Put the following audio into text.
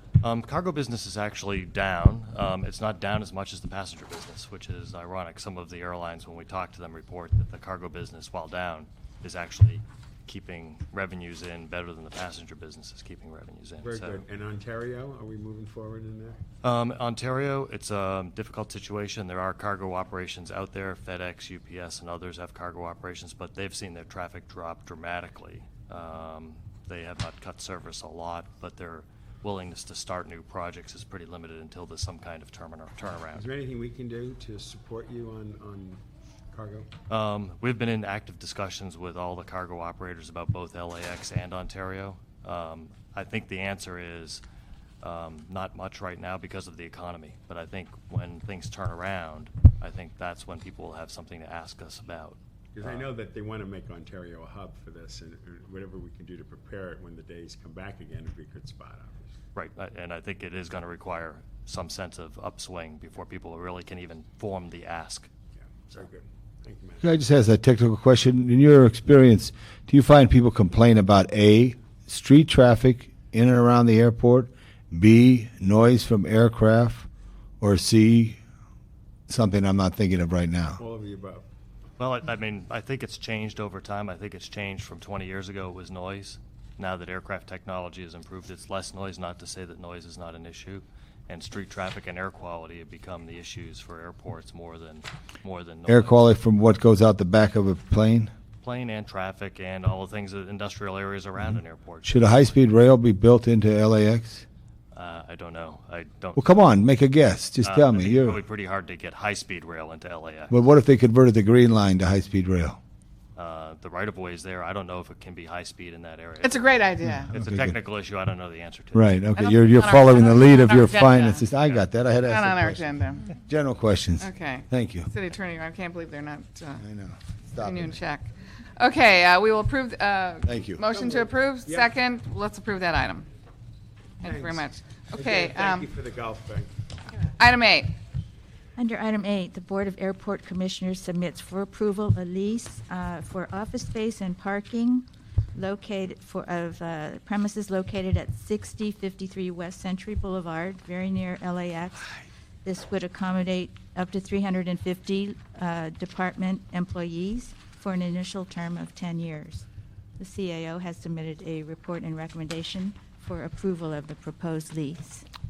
Um, cargo business is actually down. Um, it's not down as much as the passenger business, which is ironic. Some of the airlines, when we talk to them, report that the cargo business, while down, is actually keeping revenues in better than the passenger business is keeping revenues in. Very So, good. And Ontario, are we moving forward in there? Um, Ontario, it's a difficult situation. There are cargo operations out there. FedEx, UPS, and others have cargo operations, but they've seen their traffic drop dramatically. Um, they have not cut service a lot, but their willingness to start new projects is pretty limited until there's some kind of terminal Is there turnaround. anything we can do to support you on, on cargo? Um, we've been in active discussions with all the cargo operators about both LAX and Ontario. Um, I think the answer is um, not much right now because of the economy. But I think when things turn around, I think that's when people will have something to ask us about. Uh, Because I know that they want to make Ontario a hub for this, and and whatever we can do to prepare it when the days come back again would be a good spot, obviously. Right, I- and I think it is going to require some sense of upswing before people really can even form the ask. Yeah, very good. Thank you, Can Matt. I just ask a technical question? In your experience, do you find people complain about A, street traffic in and around the airport, B, noise from aircraft, or C, something I'm not thinking of right now? All of the above. Well, I- I mean, I think it's changed over time. I think it's changed from 20 years ago, it was noise. Now that aircraft technology has improved, it's less noise, not to say that noise is not an issue. And street traffic and air quality have become the issues for airports more than, more than. Air noise. quality from what goes out the back of a plane? Plane and traffic and all the things, that industrial areas around an airport. Mm-hmm. Should a high speed rail be built into LAX? Uh, I don't know. I don't. Well, come on, make a guess. Just Uh, I tell me. think It's probably You're, pretty hard to get high-speed rail into Uh, LAX. but what if they converted the Green Line to high speed rail? Uh, the right-of-way is there. I don't know if it can be high-speed in that area. It's a great idea. Hmm. It's Okay, a good. technical issue. I don't know the answer to. Right, okay. don't You're, think you're on our- following not the on- lead not on of our your agenda. finances. I got that. I had Not on our asked a question. agenda. General questions. Okay. Thank you. City attorney, I can't believe they're not uh, I know. Stop Afternoon it. check. Okay, uh, we will approve, uh. Thank you. Motion to approve, Yeah. second, let's approve that item. Thank you very much. Thanks. Okay, Thank you um, for the golf thing. item eight, Under item eight, the Board of Airport Commissioners submits for approval a lease uh, for office space and parking located for, of uh, premises located at 6053 West Century Boulevard, very near LAX. This would accommodate up to 350 uh, department employees for an initial term of 10 years. The CAO has submitted a report and recommendation for approval of the proposed lease.